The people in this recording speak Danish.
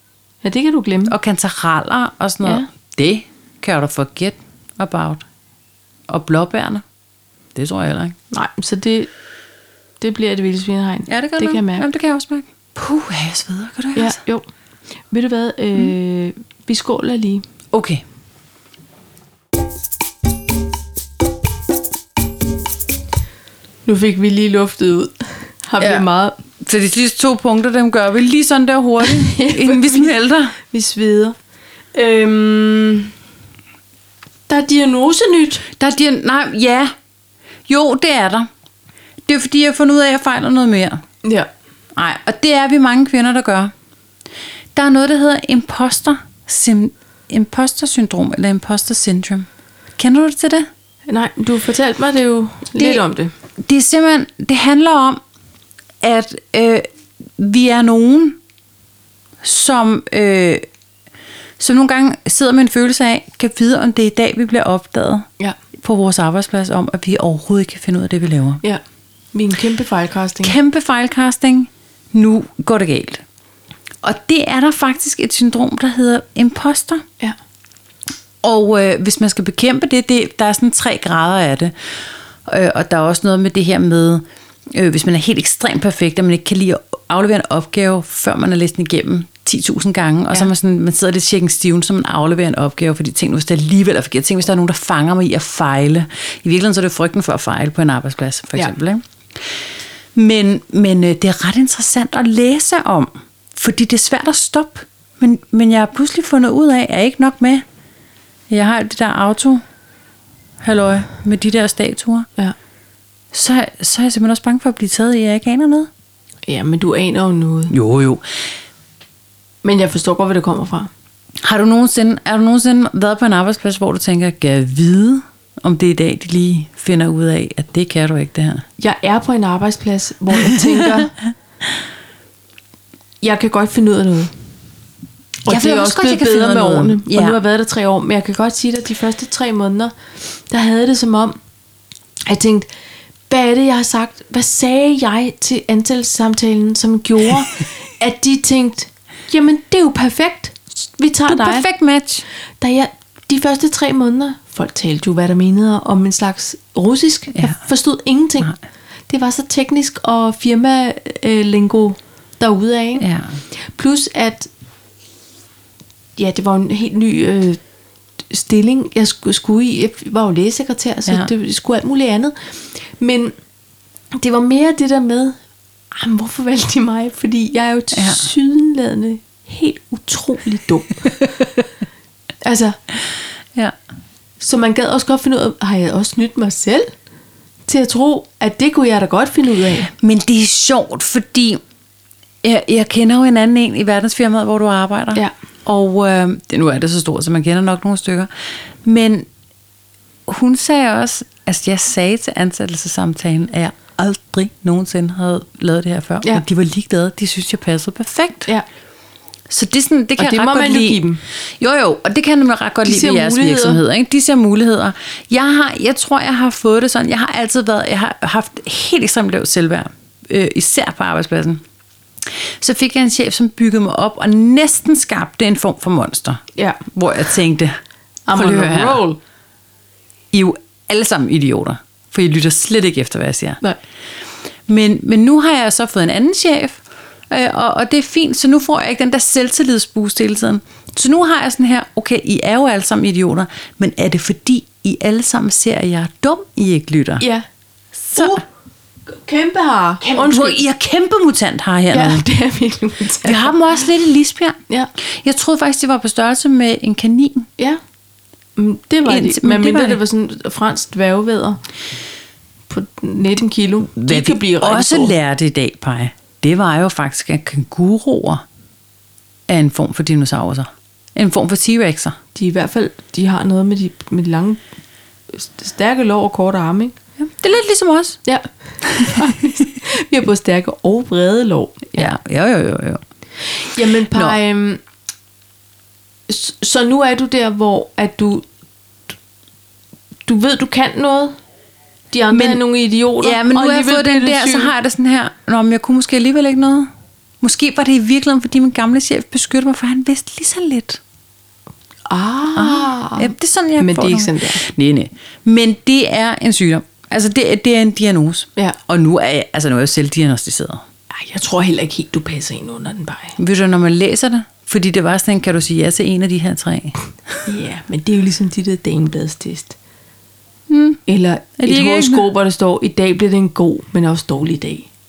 ja, det kan du glemme. og kantareller og sådan noget. Ja. Det kan du forget about. Og blåbærne, det tror jeg heller ikke. Nej, så det, det bliver et vildsvinehegn. Ja, det gør det kan jeg mærke. Jamen, det kan jeg også mærke. Puh, jeg sveder, kan du høre? Ja, altså? jo. Ved du hvad? Øh, Vi skåler lige. Okay. Nu fik vi lige luftet ud. Har vi Ja. ja. meget... Så de sidste to punkter, dem gør vi lige sådan der hurtigt, inden vi smelter. Vi sveder. Øhm, der er diagnosenyt. Der er de, nej, ja. Jo, det er der. Det er fordi, jeg har fundet ud af, at jeg fejler noget mere. Ja. Nej, og det er vi mange kvinder, der gør. Der er noget, der hedder imposter, sim, imposter syndrom, eller imposter syndrome. Kender du til det? Nej, du fortalte mig det jo det, lidt om det. Det er simpelthen, det handler om, at øh, vi er nogen, som, øh, som nogle gange sidder med en følelse af, kan vide, om det er i dag, vi bliver opdaget Ja. på vores arbejdsplads, om at vi overhovedet ikke kan finde ud af det, vi laver. Ja. Vi er en kæmpe fejlkasting. Kæmpe fejlcasting. Nu går det galt. Og det er der faktisk et syndrom, der hedder imposter. Ja. Og øh, hvis man skal bekæmpe det, det, der er sådan tre grader af det. Øh, og der er også noget med det her med, øh, hvis man er helt ekstremt perfekt, og man ikke kan lige aflevere en opgave, før man har læst den igennem 10.000 gange, og ja. så er man, sådan, man sidder lidt cirken stiven, så man afleverer en opgave, fordi tænk nu, hvis det alligevel er forkert, tænk hvis der er nogen, der fanger mig i at fejle. I virkeligheden så er det frygten for at fejle på en arbejdsplads, for Ja. eksempel. Ikke? Men, men øh, det er ret interessant at læse om, fordi det er svært at stoppe Men, men jeg har pludselig fundet ud af, at jeg er ikke nok med. Jeg har det der auto, halløj, med de der statuer. Ja. Så, så er jeg simpelthen også bange for at blive taget i, at jeg ikke aner noget. ja, men du aner jo noget. Jo, jo. Men jeg forstår godt, hvor det kommer fra. Har du nogensinde, er du nogensinde været på en arbejdsplads, hvor du tænker, kan vide, om det er i dag, de lige finder ud af, at det kan du ikke, det her? Jeg er på en arbejdsplads, hvor jeg tænker, jeg kan godt finde ud af noget. Og Jeg det føler er også også godt, blevet jeg kan finde bedre med ud af noget. årene. Ja. Og Ja. nu har jeg været der tre år, men jeg kan godt sige dig, at de første tre måneder, der havde jeg det som om, at jeg tænkte, hvad er det, jeg har sagt? Hvad sagde jeg til ansættelsessamtalen, som gjorde, at de tænkte, jamen det er jo perfekt. Vi tager Du er dig. perfekt match. Da jeg, de første tre måneder, folk talte jo, hvad der menede om en slags russisk. Ja. Jeg forstod ingenting. Nej. Nej. Det var så teknisk og firma-lingo derude af. Ikke? Ja. Plus at, ja, det var en helt ny øh, stilling, jeg skulle, skulle i. Jeg var jo lægesekretær, så ja. Ja. det skulle alt muligt andet. Men det var mere det der med, jamen, hvorfor valgte de mig? Fordi jeg er jo til Ja. sydenladende helt utrolig dum. altså, Ja. så man gad også godt finde ud af, har jeg også snydt mig selv til at tro, at det kunne jeg da godt finde ud af. Men det er sjovt, fordi jeg, jeg kender jo en anden en i verdensfirmaet, hvor du arbejder. Ja. Og øh, det, nu er det så stort, så man kender nok nogle stykker. Men hun sagde også, altså jeg sagde til ansættelsessamtalen, at jeg aldrig nogensinde havde lavet det her før. Ja. Og de var ligeglade. De synes, jeg passede perfekt. Ja. Så det, er sådan, det kan Og det jeg ret må godt man jo lide. give dem. Jo, jo, og det kan man ret godt De lide ser ved jeres muligheder. virksomheder. Ikke? De ser muligheder. Jeg, har, jeg tror, jeg har fået det sådan. Jeg har altid været, jeg har haft helt ekstremt lavt selvværd. Øh, især på arbejdspladsen. Så fik jeg en chef, som byggede mig op og næsten skabte en form for monster. Ja. Hvor jeg tænkte, I'm prøv lige on at a høre her. roll. I er jo alle sammen idioter, for I lytter slet ikke efter, hvad jeg siger. Nej. Men, men nu har jeg så fået en anden chef, øh, og, og det er fint, så nu får jeg ikke den der selvtillidsboost hele tiden. Så nu har jeg sådan her, okay, I er jo alle sammen idioter, men er det fordi, I alle sammen ser, at jeg er dum, I ikke lytter? Ja. Så, Uh, kæmpe har. Kæmpe. undskyld, I er kæmpe mutant har her Ja, ja. det er virkelig mutant. Vi har dem også lidt i Lisbjerg. Ja. Jeg troede faktisk, det var på størrelse med en kanin. Ja. Mm, Det var Ind- det. men Men det mindre var det det. var sådan fransk dværgevæder på 19 kilo. Hvad de kan blive rigtig også store. lærte i dag, Paj, det var jo faktisk, at kænguruer er en form for dinosaurer. En form for T-Rex'er. De i hvert fald, de har noget med de, med de lange, st- stærke lår og korte arme, ikke? Ja. Det er lidt ligesom os. Ja. Vi har både stærke og brede lår. Ja, jo, jo, jo. jo. Jamen, par, øhm, s- så nu er du der, hvor at du, du ved, du kan noget. De andre men, Men- er nogle idioter. Ja, men nu og har jeg alligevel fået bliver den du der, så syg. har jeg det sådan her, Nå, men jeg kunne måske alligevel ikke noget. Måske var det i virkeligheden, fordi min gamle chef beskyttede mig, for han vidste lige så lidt. Ah. Ja, det er sådan, jeg Men får det er ikke nogle- sådan, Nej, nej. Men det er en sygdom. Altså, det, det er en diagnose. Ja. Og nu er jeg, altså, nu er jeg jo selvdiagnostiseret. Ej, jeg tror heller ikke helt, du passer ind under den bare. Ved du, når man læser det, fordi det var sådan, en, kan du sige ja til en af de her tre? Ja, men det er jo ligesom de der danebladstest. Mm. Eller de et ikke horoskop, hvor der står, i dag bliver det en god, men også dårlig dag.